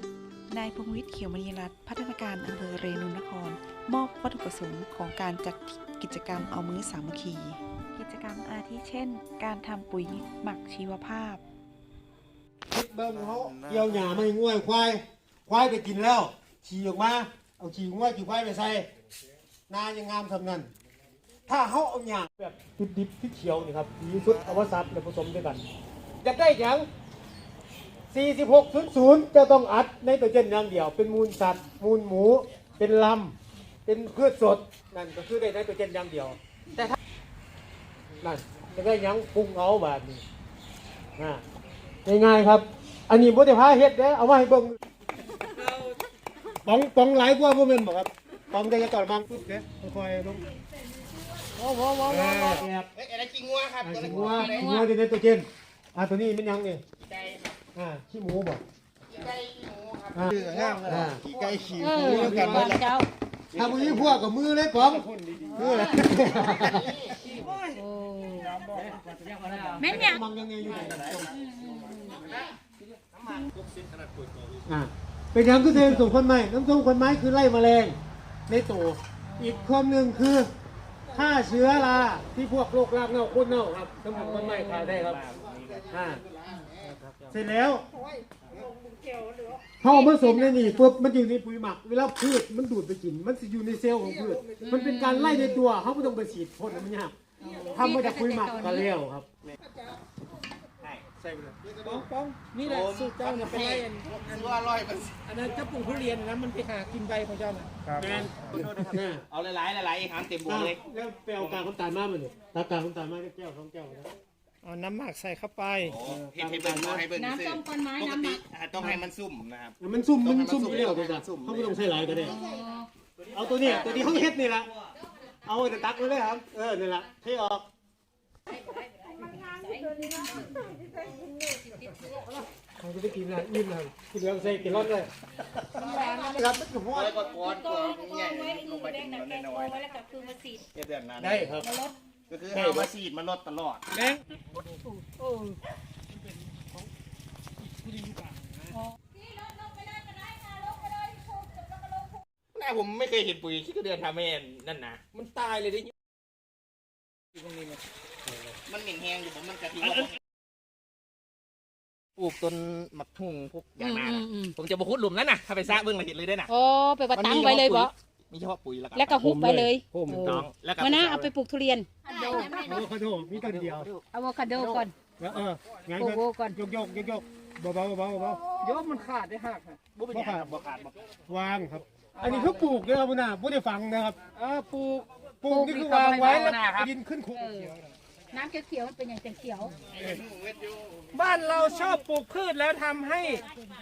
นายพงวิทย์เขียวมณีรัตน์พัฒนาการอำเภอเรนูนคร มอบวัตถุประสงค์ของการจัดกิจกรรมเอามือสามัคคี กิจกรรมอาทิเช่น การทำปุ๋ยหมักชีวภาพคิดเบิ่งเขาเกี่ยวหญ้าไม่ง่วยควายควายไปกินแล้วฉี่ออกมาเอาฉี่ง่วยฉี่ควายไปใส่นายังงามสำนัน ถ้าเขาเอาหญ้าแบบดิบดิบที่เขียวนี่ครับดีสุดเอาวสัตว์และผสมด้วยกันอยากได้หยัง4600 จะต้องอัดในตัวเจนอย่างเดียว เป็นมูลสัตว์ มูลหมู เป็นลำ เป็นพืชสด นั่นก็คือได้ในตัวเจนอย่างเดียว แต่ถ้า นั่นจะได้หยังปรุงเอาแบบนี้นะง่ายๆครับ อันนี้บ่ได้พาเฮ็ดเด้อเอามาให้เบิ่งปองปองหลายกว่าบ่แม่นบ่ครับปองได้จะก่อนบางปุ๊บเด้อค่อยๆลง ว้าวว้าวว้าวว้าวแอบเอ้ยอะไรจริงงัวครับอ่าตัวสินั้นงัวสิงัวที่ในตัวเจนอ่าตัวนี้มันยังนี่ไก่ครับอ่าขี้หมูบ่ไก่หมูครับอ่าชื่องามอะขี่ไก่ขี่เอหมูอกันหมดแล้วเจ้าถ้าบ่มีพวกกับมือเลยปองมือเลยแม่นเนี่ยมังยังไงอยู่ไหนอ่าเป็นหยังคือเทนส่งคนใหม่น้ำส้มคนไม้คือไล่แมลงในตัวอีกความหนึ่งคือ ฆ่าเชื้อราที่พวกโรครากเน่าโคตรเน่าครับสมุนคนไม้ขายได้ครับอ่าเสร็จแล้วพอเอาผสมในนี่ปุ๊บมันอยู่ในปุ๋ยหมัก เวลาพืชมันดูดไปกิน มันสิอยู่ในเซลล์ของพืช มันเป็นการไล่ในตัวเขาไม่ต้องไปฉีดพ่นมันยากทำมาจากปุ๋ยหมักก็เลี้ยวครับ ป้องป้องนี่แหละสูตรเจ้าเนี่ยเป็นไรอันคือว่าร้อยเปอร์เซ็นต์อันนั้นเจ้าปลูกทุเรียนนะมันไปหากินใบของเจ้าน่ะแมนอ่าเอาหลายๆหลายๆครับเต็มบัวเลยแล้วไปเอากากน้ำตาลมามันนี่ตากากน้ำตาลมาแก้วสองแก้วนะเอาน้ำหมักใส่เข้าไปเห็ดให้เบิ่งเอาให้เบิ่งน้ำต้มก้อนไม้ปกน้ำหติมักอะต้องให้มันซุ่มนะครับมันซุ่มมันซุ่มต้องให้มันซุ่มไปเร็วตัวจ้ะซุ่มเขาไม่ต้องใช้หลายก็ได้เอาตัวนี้ตัวนี้เขาเฮ็ดนี่ละเอาแต่ตักไว้เลยครับ เออนี่ละเทออก เขาจะไปกินนะอิ่มนะกินแล้วใส่กินร้อนเลยครับมันก็พอแล้วก็ก้อนกก้อองนกใหญ่องไว้ลงไปแดถึงงหนักแกงน้กออยงไว้แล้วก็คือมาสีดๆเดือนนั้นได้ครับ มาลดก็คือเอามาสีดมันลดตลอด แดงน่าผมไม่เคยเห็นปุ๋ยที่ก็เดือนทำให้นั่นนะมันตายเลยดิมัน เหม็นแห้งอยู่ผมมันกะทิปลูกต้นมะทุ่งพวกอย่างนั้นนะผมจะมาขุดหลุมนั่นน่ะถ้าไปซะเบิ่งละเห็นเลยได้น่ะ โอ้ไปว่าตั้งไว้เลยบ่มีเฉพาะปุ๋ยแล้วก็แล้วก็หุบไปเลยผมโอ้น้องแล้วก็มานะเอาไปปลูกทุเรียนโอ้ขอโทษมีต้นเดียวอะโวคาโดก่อนแล้วเอองั้นโกก็โก้ก่อนยกยกยกยกเบาเบาเบาเบาโยมมันขาดได้หักอะบ่เป็นหยังครับบ่ขาดบ่วางครับ อันนี้คือปลูกนะครับคุณอาไม่ได้ฟังนะครับเออปลูกปลูกนี่คือวางไว้แล้วดินขึ้นคุกเออ น้ำเขียวๆมันเป็นอย่างเขียวบ้านเราชอบปลูกพืชแล้วทำให้